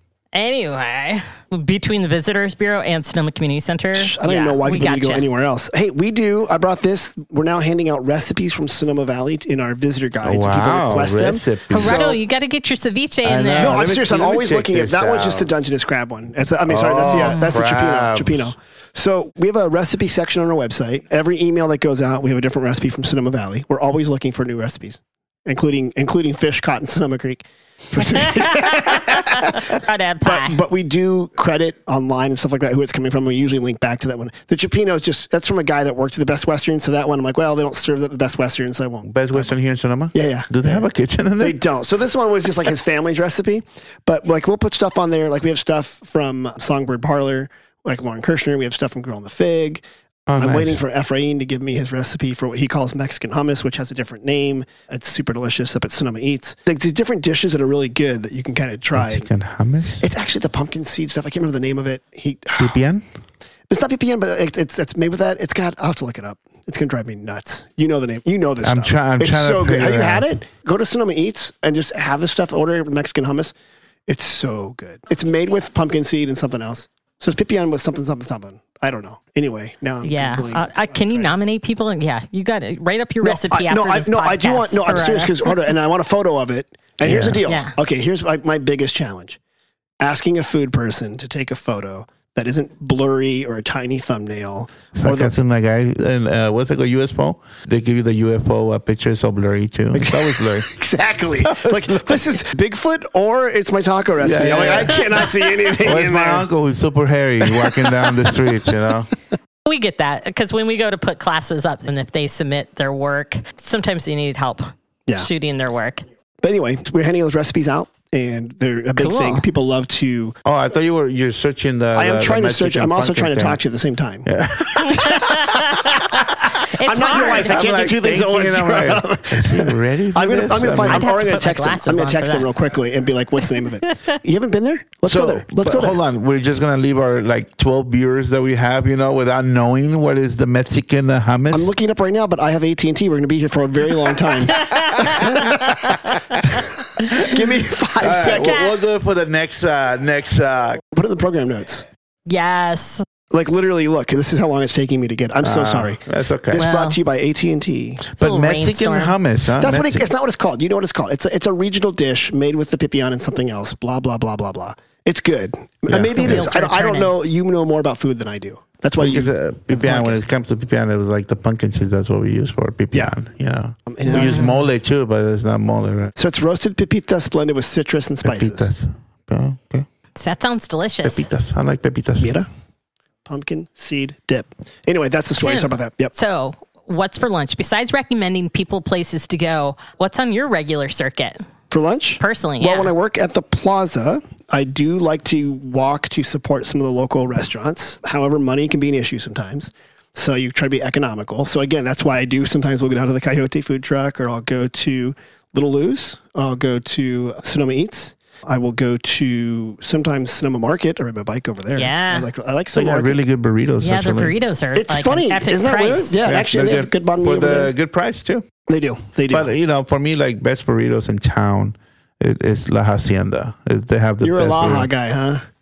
Anyway, between the Visitors Bureau and Sonoma Community Center, I don't yeah, even know why we people need to go gotcha. anywhere else. Hey, we do. I brought this. We're now handing out recipes from Sonoma Valley in our visitor guides. and Wow, people request them. recipes. Gerardo, So- you got to get your ceviche in I there. know. no, Let I'm me- serious. let I'm me always check looking at this that one's just the out. Dungeness crab one. That's the, I mean, sorry, that's the Oh, uh, that's crabs. the Chipino. Chipino. So we have a recipe section on our website. Every email that goes out, we have a different recipe from Sonoma Valley. We're always looking for new recipes, including including fish caught in Sonoma Creek. Try to have pie. But we do credit online and stuff like that who it's coming from. We usually link back to that one. The Chipino is just that's from a guy that worked at the Best Western. So that one, I'm like, well, they don't serve at the Best Western, so I won't. Best Western here in Sonoma. Yeah, yeah. Do they have a kitchen in there? They don't. So this one was just like his family's recipe, but like we'll put stuff on there. Like we have stuff from Songbird Parlor, like Lauren Kirshner. We have stuff from Girl on the Fig. Oh, I'm nice. waiting for Efrain to give me his recipe for what he calls Mexican hummus, which has a different name. It's super delicious up at Sonoma Eats. Like these different dishes that are really good that you can kind of try. chicken hummus. It's actually the pumpkin seed stuff. I can't remember the name of it. He VPN. It's not VPN, but it's it's, it's made with that. It's got. I'll have to look it up. It's gonna drive me nuts. You know the name. You know this. I'm stuff. try- I'm it's trying to so good. figure Have you it had out. it? Go to Sonoma Eats and just have the stuff. Order Mexican hummus. It's so good. It's made with pumpkin seed and something else. So it's pipion with something something something. I don't know. Anyway, now I'm Yeah. Googling. Uh, I, can you Right. nominate people? And yeah, you got to write up your recipe I, after no, I, this no, I do podcast, want. No, I'm or, serious uh, because order, and I want a photo of it. And here's the Yeah. deal. Yeah. Okay, here's my, my biggest challenge: asking a food person to take a photo that isn't blurry or a tiny thumbnail. So like that's in like I and uh, what's it called UFO? They give you the UFO uh, picture so blurry too. It's always blurry. Exactly. like this is Bigfoot or it's my taco recipe. Yeah, I'm yeah, like, I cannot see anything Where's in my there. uncle who's super hairy walking down the street? You know, we get that because when we go to put classes up and if they submit their work, sometimes they need help Yeah. shooting their work. But anyway, we're handing those recipes out, and they're a big Cool. thing. People love to. Oh, I thought you were you're searching the. I am trying to search. I'm also trying to talk to you at the same time. It's I'm not your hard. wife. I can't do two things at once. you. Ready? For I'm gonna, this? I'm gonna I find. mean- I'm I'd have already to gonna put my text them. I'm glasses gonna on text for them that. real quickly and be like, "What's the name of it? You haven't been there? Let's go there. Let's but go there." Hold on, we're just gonna leave our like twelve viewers that we have, you know, without knowing what is the Mexican uh, hummus. I'm looking it up right now, but I have AT and T. We're gonna be here for a very long time. Give me five All right, seconds. we'll, we'll do it for the next uh, next. Uh, Put it in the program notes. Yes. Like literally, look. This is how long it's taking me to get. I'm Ah. so sorry. uh, that's okay. Uh, It's Well- brought to you by AT and T. but little Mexican rainstorm. hummus, huh? That's what it, Mexican. it's not what it's called. You know what it's called? It's a, it's a regional dish made with the pipion and something else. Blah blah blah blah blah. It's good. And maybe it The is. wheels I are don't, I don't turning. know. You know more about food than I do. That's why you. Because uh, pipián, when it comes to pipián, it was like the pumpkin seeds. That's what we use for pipián. You know, Um, and we I- use mole too, but it's not mole, right? So it's roasted pepitas blended with citrus and spices. Pepitas. Oh, okay. That sounds delicious. Pepitas. I like pepitas. Mira. Pumpkin seed dip. Anyway, that's the story. Tim. Sorry about that. Yep. So, what's for lunch? Besides recommending people places to go, what's on your regular circuit? For lunch? Personally, Well, yeah. when I work at the plaza, I do like to walk to support some of the local restaurants. However, money can be an issue sometimes. So you try to be economical. So again, that's why I do sometimes we'll go down to the Coyote food truck or I'll go to Little Lou's. I'll go to Sonoma Eats. I will go to sometimes Sonoma Market. I ride my bike over there. Yeah. I like, I like They Sonoma got Market. really good burritos. yeah, the actually. burritos are it's like funny. an epic Isn't that price. weird? Yeah, actually, they they're have good bottom meat for over the there. good price too. They do. They do. But you know, for me, like best burritos in town it is La Hacienda. It- they have the You're a best. Laha burrito. guy, huh?